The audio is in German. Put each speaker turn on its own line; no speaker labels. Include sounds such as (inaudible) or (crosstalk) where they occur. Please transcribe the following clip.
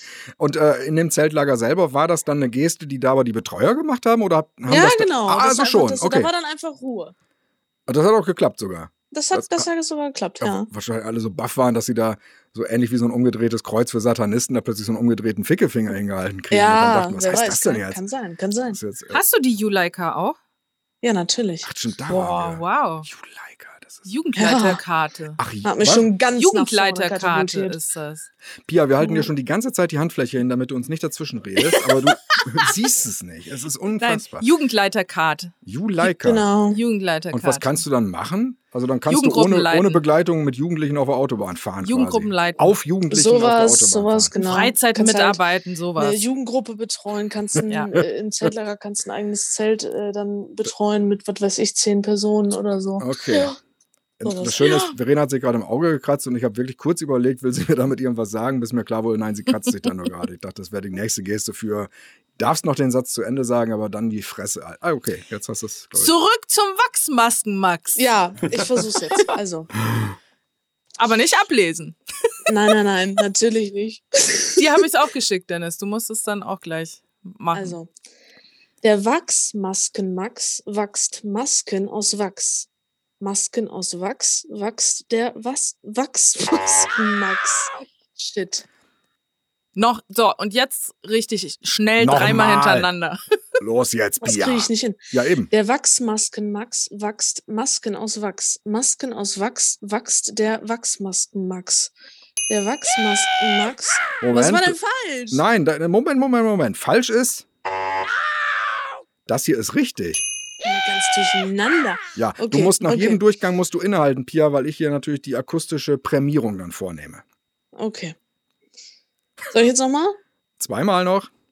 und äh, in dem Zeltlager selber war das dann eine Geste, die da aber die Betreuer gemacht haben? Oder (laughs) haben
ja,
das da-
genau.
Ah,
das
also
einfach,
schon,
Das,
okay. Ah,
Da war dann einfach Ruhe.
das hat auch geklappt sogar.
Das hat,
Das-
das, hat sogar geklappt,
ja.
ja.
wahrscheinlich alle so baff waren, dass sie da so ähnlich wie so ein umgedrehtes Kreuz für Satanisten da plötzlich so einen umgedrehten Fickefinger hingehalten kriegen. und dann
Ja,
dachten, was
wer
heißt
weiß,
das denn
kann,
jetzt?
kann sein, kann sein.
das ist jetzt äh,
Hast du die Juleika auch?
genau. Ja, natürlich.
ach, schon da
Boah,
waren wir.
wow.
Juleika, das ist.
Jugendleiterkarte.
Ach,
Hat mich
was?
schon ganz nach vorne
Jugendleiterkarte
katapultiert.
ist das.
Pia, wir
Mhm.
halten dir schon die ganze Zeit die Handfläche hin, damit du uns nicht dazwischen redest, aber du (laughs) siehst es nicht. Es ist
Nein,
unfassbar.
Jugendleiterkarte.
Juleika.
Genau.
Jugendleiterkarte.
Und was kannst du dann machen? Also dann kannst du
Jugendgruppen
ohne, ohne
leiten.
Begleitung mit Jugendlichen auf der Autobahn fahren.
Jugendgruppen
quasi.
leiten.
Auf Jugendlichen auf
Sowas,
der Autobahn.
sowas,
fahren.
genau.
Freizeit
Kannst halt-
mitarbeiten, sowas.
eine Jugendgruppe betreuen, kannst ein,
Ja.
äh, im Zeltlager kannst ein eigenes Zelt äh, dann betreuen mit was weiß ich zehn Personen oder so.
Okay.
Ja.
Und
Sowas.
Das Schöne ist, Verena hat sich gerade im Auge gekratzt und ich habe wirklich kurz überlegt, will sie mir damit irgendwas sagen, bis mir klar wurde, nein, sie kratzt sich
(laughs)
dann nur gerade. Ich dachte, das wäre die nächste Geste für, darfst noch den Satz zu Ende sagen, aber dann die Fresse. Ah, okay, jetzt hast du es, glaube ich.
Zurück zum Wachsmasken, Max.
Ja, ich
(laughs)
versuch's jetzt. Also,
Aber nicht ablesen.
nein, nein, nein, natürlich nicht.
Die habe ich auch geschickt, Dennis. Du musst es dann auch gleich machen.
Also, der Wachsmaskenmax wachst Masken aus Wachs. Masken aus Wachs wachst der was Wachsmaskenmax. Shit.
Noch, so, und jetzt richtig schnell
Nochmal.
dreimal hintereinander.
Los jetzt,
Das
Pia.
kriege ich nicht hin.
Ja, eben.
Der Wachsmaskenmax wachst Masken aus Wachs. Masken aus Wachs wachst der Wachsmaskenmax. Der Wachsmaskenmax. Was war denn falsch?
Nein, da, Moment, Moment, Moment. Falsch ist. Das hier ist richtig.
Ich bin Ganz durcheinander.
Ja, du
Okay,
musst nach
okay.
jedem Durchgang musst du innehalten, Pia, weil ich hier natürlich die akustische Prämierung dann vornehme.
Okay. Soll ich jetzt nochmal?
Zweimal noch.